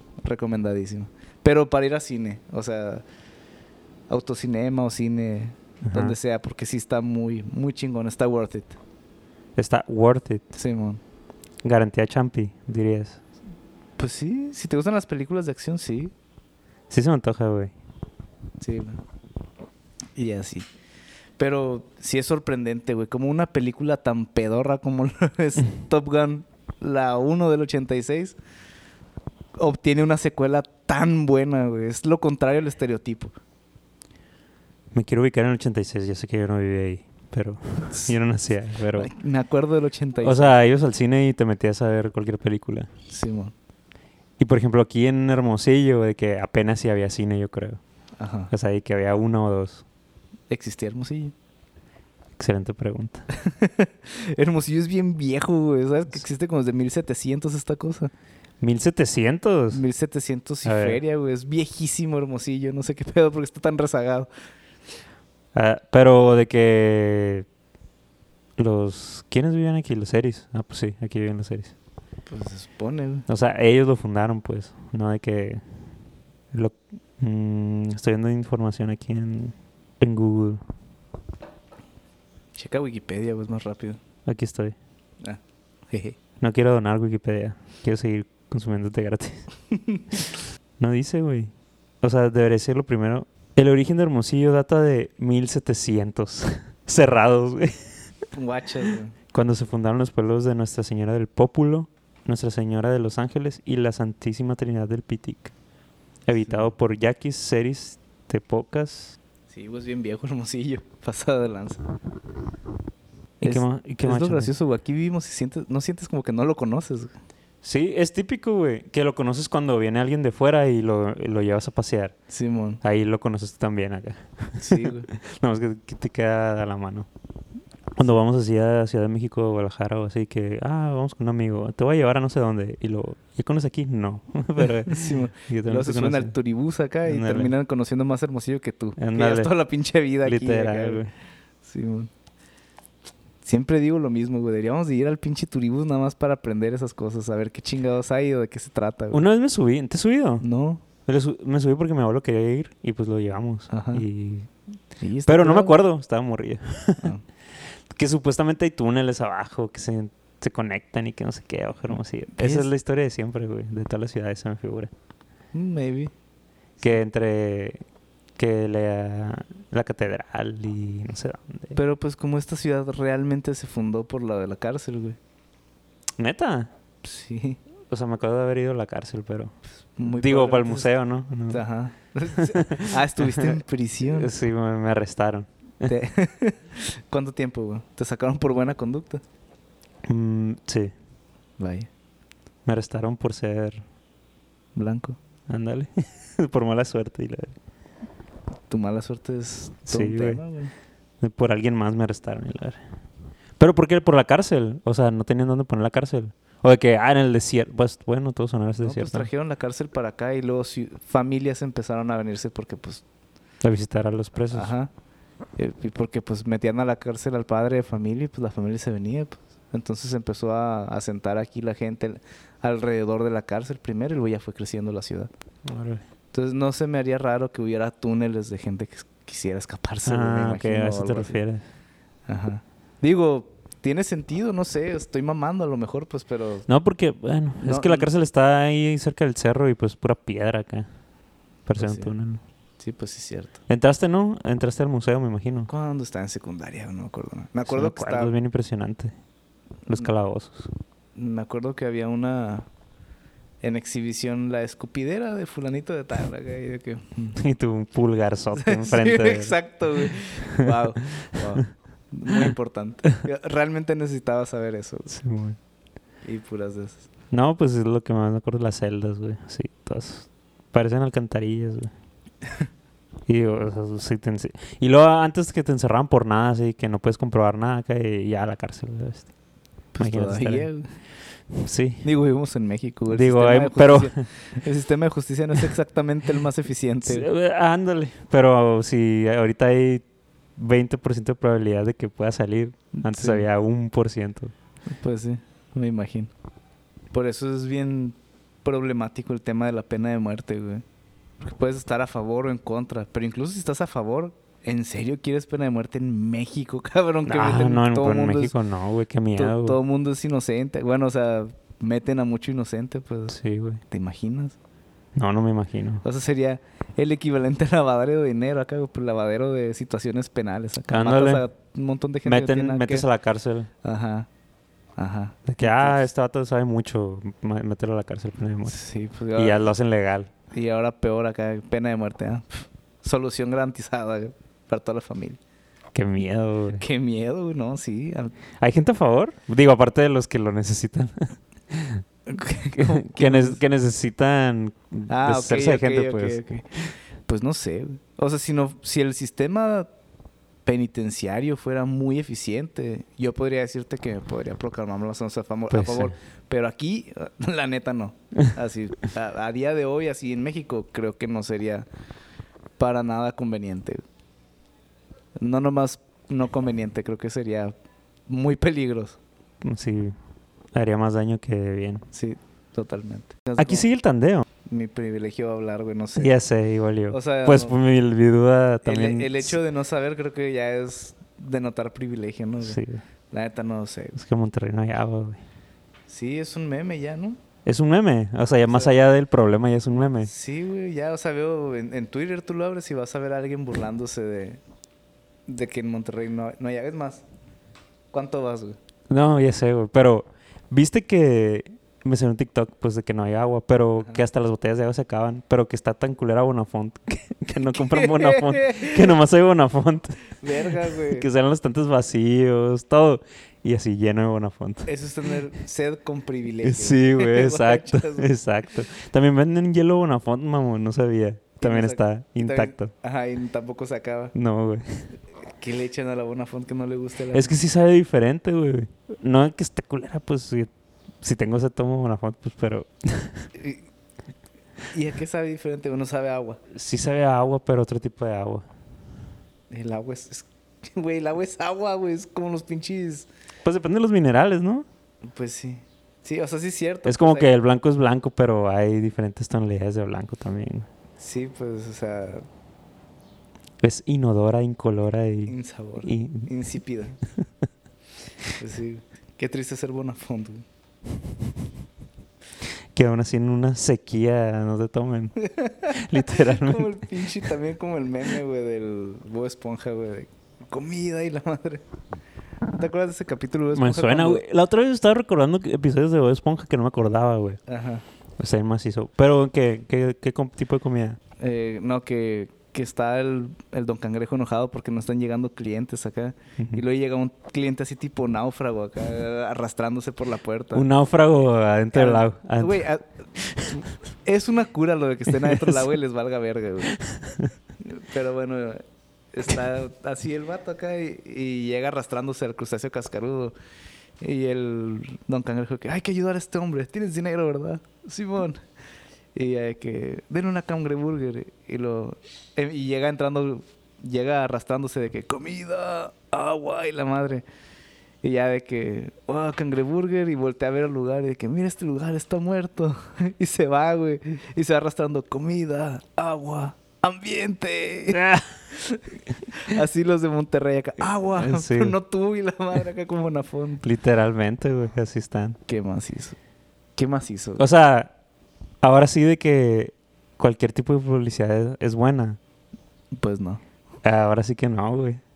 Recomendadísimo. Pero para ir a cine, o sea, autocinema o cine, Ajá. donde sea, porque sí está muy, muy chingón, está worth it. Está worth it. Simón. Garantía champi, dirías. Pues sí, si te gustan las películas de acción, sí. Sí se me antoja, güey. Sí, güey. Y así. Pero sí es sorprendente, güey. Como una película tan pedorra como lo es Top Gun, la 1 del 86, obtiene una secuela tan buena, güey. Es lo contrario al estereotipo. Me quiero ubicar en el 86. Yo sé que yo no viví ahí, pero yo no nací ahí, pero... Ay, Me acuerdo del 86. O sea, ibas al cine y te metías a ver cualquier película. Simón. Y por ejemplo, aquí en Hermosillo, de que apenas sí había cine, yo creo. Ajá. O sea, ahí que había uno o dos. ¿Existía Hermosillo? Excelente pregunta. Hermosillo es bien viejo, güey. ¿Sabes que existe como desde 1700 esta cosa? Pues, 1700. 1700 y A ver. feria, güey. Es viejísimo Hermosillo. No sé qué pedo porque está tan rezagado. Ah, pero de que... Los... ¿Quiénes vivían aquí? Los Eris. Ah, pues sí, aquí viven los Eris. Pues se supone, güey. O sea, ellos lo fundaron, pues. No de que... Lo... Mm, estoy viendo información aquí en, en Google. Checa Wikipedia, güey. Es más rápido. Aquí estoy. Ah. Jeje. No quiero donar Wikipedia. Quiero seguir consumiéndote gratis. no dice, güey. O sea, debería ser lo primero. El origen de Hermosillo data de 1700. Cerrados, güey. Guachas, güey. Cuando se fundaron los pueblos de Nuestra Señora del Pópulo, Nuestra Señora de los Ángeles y la Santísima Trinidad del Pitic. Habitado por yaquis, seris, tepocas. Sí, güey. Es bien viejo Hermosillo. Pasada de lanza. ¿Y Es- qué más? ¿Y qué es más, lo Charlie? gracioso, güey. Aquí vivimos y sientes, no sientes como que no lo conoces, güey. Sí, es típico, güey, que lo conoces cuando viene alguien de fuera y lo, lo llevas a pasear. Simón. Ahí lo conoces tú también acá. Sí, güey. Nada más Ah, que, que te queda a la mano. Cuando vamos así a Ciudad de México o Guadalajara o así que, ah, vamos con un amigo, te voy a llevar a no sé dónde. Y lo, ¿ya conoces aquí? No. Pero, eh, Simón. yo también Luego te se suben conoce. al turibús acá y Ándale. terminan conociendo más Hermosillo que tú. Que llevas Ándale. toda la pinche vida aquí. acá, Literal, güey. güey. Simón. Siempre digo lo mismo, güey. Deberíamos de ir al pinche turibús nada más para aprender esas cosas, a ver qué chingados hay o de qué se trata, güey. Una vez me subí, ¿te he subido? No. Me, lo su- me subí porque mi abuelo quería ir y pues lo llevamos. Ajá. Y- Sí, está Pero no me curado. acuerdo, estaba morrida. Ah. Que supuestamente hay túneles abajo que se, se conectan y que no sé qué, ojo hermosillo. Esa ¿Ves? es la historia de siempre, güey, de todas las ciudades, se me figura. Maybe. Que entre. que la, la catedral y no sé dónde. Pero pues como esta ciudad realmente se fundó por la de la cárcel, güey. Pues, Neta. Sí. O sea, me acuerdo de haber ido a la cárcel, pero. Muy Digo, para el probablemente museo, ¿no? No. es- Ajá. ah, estuviste en prisión. Sí, me, me arrestaron. Te- ¿Cuánto tiempo, güey? Te sacaron por buena conducta. Mm, sí, Vaya. me arrestaron por ser. Blanco. Ándale. por mala suerte. Y la- Tu mala suerte es todo Sí, un güey. tema, güey. Por alguien más me arrestaron. y la- Pero ¿por qué por la cárcel? O sea, no tenían dónde poner la cárcel. O de que, ah, en el desierto. Pues bueno, todo sonaba ese No, pues desierto. trajeron la cárcel para acá y luego ci- familias empezaron a venirse porque pues, a visitar a los presos. ajá, Eh, y porque pues metían a la cárcel al padre de familia y pues la familia se venía, pues. Entonces empezó a, a sentar aquí la gente al- alrededor de la cárcel primero y luego ya fue creciendo la ciudad. Órale. Entonces no se me haría raro que hubiera túneles de gente que s- quisiera escaparse. güey, me Ah, ok, imagino, a o eso te algo así. refieres. Ajá. Digo, tiene sentido, no sé, estoy mamando a lo mejor, pues, pero No, porque, bueno, es No, que la no. cárcel está ahí cerca del cerro y pues pura piedra acá. Parece Pues un sí. túnel. ¿no? sí, pues sí es cierto. Entraste, ¿no? Entraste al museo, me imagino. ¿Cuándo estaba en secundaria? No me acuerdo. ¿no? Me Sí, acuerdo que acuerdo, estaba Es bien impresionante. Los Mm. calabozos. Me acuerdo que había una en exhibición la escupidera de fulanito de tal. acá, y de que- y tu pulgarzote Sí, enfrente. de- exacto, güey. Wow, Muy importante. Yo Realmente necesitaba saber eso. güey, Sí, güey. Y puras de esas. No, pues es lo que más me acuerdo las celdas, güey. Sí, todas. Parecen alcantarillas, güey. Y, o sea, sí te ence- y luego antes que te encerraban por nada, así que no puedes comprobar nada, que ya a la cárcel. güey, este. Pues Imagínate estar todavía, ahí. güey. Sí. Digo, vivimos en México. güey, el Digo, sistema hay- de pero- justicia- El sistema de justicia no es exactamente el más eficiente. Sí, güey. eh, Ándale. Pero si ahorita hay 20% de probabilidad de que pueda salir, antes Sí. había 1%. Pues sí, me imagino. Por eso es bien problemático el tema de la pena de muerte, güey. Porque puedes estar a favor o en contra, pero incluso si estás a favor, ¿en serio quieres pena de muerte en México, cabrón? Que Ah, meten- no, en, todo en mundo es- México no, güey, qué to- miedo. güey. todo mundo es inocente. Bueno, o sea, meten a mucho inocente, pues, Sí, güey. ¿te imaginas? No, no me imagino. O sea, sería el equivalente al lavadero de dinero acá, güey, pero lavadero de situaciones penales acá. Ándale. Matas a un montón de gente que no tiene Meten, nada metes que- a la cárcel. Ajá, ajá. De que, ah, este vato sabe mucho. ma- Mételo a la cárcel, pena de muerte. Sí, pues Y ahora- ya lo hacen legal. Y ahora peor acá, pena de muerte. ¿ah? Solución garantizada güey, para toda la familia. Qué miedo, güey. Qué miedo, güey, ¿no? Sí. al- ¿Hay gente a favor? Digo, aparte de los que lo necesitan. ¿Cómo- que, cómo ne- es? que necesitan Ah, ok, deshacerse de ok, gente, ok, pues. ok. Pues no sé. güey. O sea, si, no, si el sistema penitenciario fuera muy eficiente, yo podría decirte que me podría proclamar las 11 a famo- a favor. Pues, sí. Pero aquí, la neta, no. Así, a, a día de hoy, así en México, creo que no sería para nada conveniente. No nomás no conveniente, creo que sería muy peligroso. Sí, haría más daño que bien. Sí, totalmente. Aquí sigue el tandeo. Mi privilegio hablar, güey, no sé. Ya sé, igual yo. O sea, pues no- mi, mi duda el, también. el hecho de no saber creo que ya es denotar privilegio, ¿no? güey? Sí, güey. La neta, no sé. es que Monterrey no hay agua, güey. Sí, es un meme ya, ¿no? Es un meme. O sea, ya O más sea- allá del problema, ya es un meme. Sí, güey, ya, o sea, veo en, en Twitter tú lo abres y vas a ver a alguien burlándose de, de que en Monterrey no, no hay. Es más, ¿cuánto vas, güey? No, ya sé, güey. Pero, viste que me salió un TikTok, pues, de que no hay agua, pero Ajá. que hasta las botellas de agua se acaban, pero que está tan culera Bonafont que, que no compran Bonafont, que nomás hay Bonafont, Verga, güey. que salen los tantos vacíos, todo. Y así lleno de Bonafont. Eso es tener sed con privilegio. Sí, güey, exacto. Guachas, güey. exacto. También venden hielo Bonafont, mamón, no sabía. También no sa- está Y también- intacto. ajá, y tampoco se acaba. No, güey. ¿Qué le echan a la Bonafont que no le gusta? Es que sí sabe diferente, güey. No que esté culera, pues si, si tengo ese tomo Bonafont, pues pero ¿Y, y a qué sabe diferente? Uno sabe a agua. sí sabe a agua, pero otro tipo de agua. El agua es... es- Güey, el agua es agua, güey. Es como los pinches... Pues depende de los minerales, ¿no? Pues sí. Sí, o sea, sí es cierto. Es como pues, hay- que el blanco es blanco, pero hay diferentes tonalidades de blanco también. Sí, pues, o sea, Es inodora, incolora y... insabor. y- Insípida. pues sí. Qué triste ser Bonafont, güey. que aún así en una sequía no te tomen. Como Literalmente. el pinche, también como el meme, güey, del Bob Esponja, güey. de comida y la madre. ¿Te acuerdas de ese capítulo de Bob Me Esponja suena, cuando- güey. La otra vez estaba recordando que- episodios de Bob Esponja que no me acordaba, güey. Ajá. O sea, el macizo. Pero, ¿qué, qué, qué com- tipo de comida? Eh, no, que, que está el, el Don Cangrejo enojado porque no están llegando clientes acá. Y luego llega un cliente así tipo náufrago acá, arrastrándose por la puerta. Un náufrago adentro del agua. Ah, Güey, ah, es una cura lo de que estén adentro del agua y les valga verga, güey. Pero bueno, está así el vato acá y, y llega arrastrándose al crustáceo cascarudo. Y el don cangrejo que, hay que ayudar a este hombre, tienes dinero, ¿verdad? Simón. Y eh, que, den una cangreburger. Y, lo, eh, y llega entrando, llega arrastrándose de que, comida, agua y la madre. Y ya de que, oh, cangreburger, y voltea a ver el lugar, y de que, mira, este lugar está muerto. y se va, güey. Y se va arrastrando comida, agua, ambiente. Así los de Monterrey acá, agua, Sí, pero güey. no tú y la madre acá como una fonte. Literalmente, güey. Así están. ¿Qué más hizo? ¿Qué más hizo? O sea, ahora sí de que cualquier tipo de publicidad es- es buena. Pues no. Ahora sí que no, güey.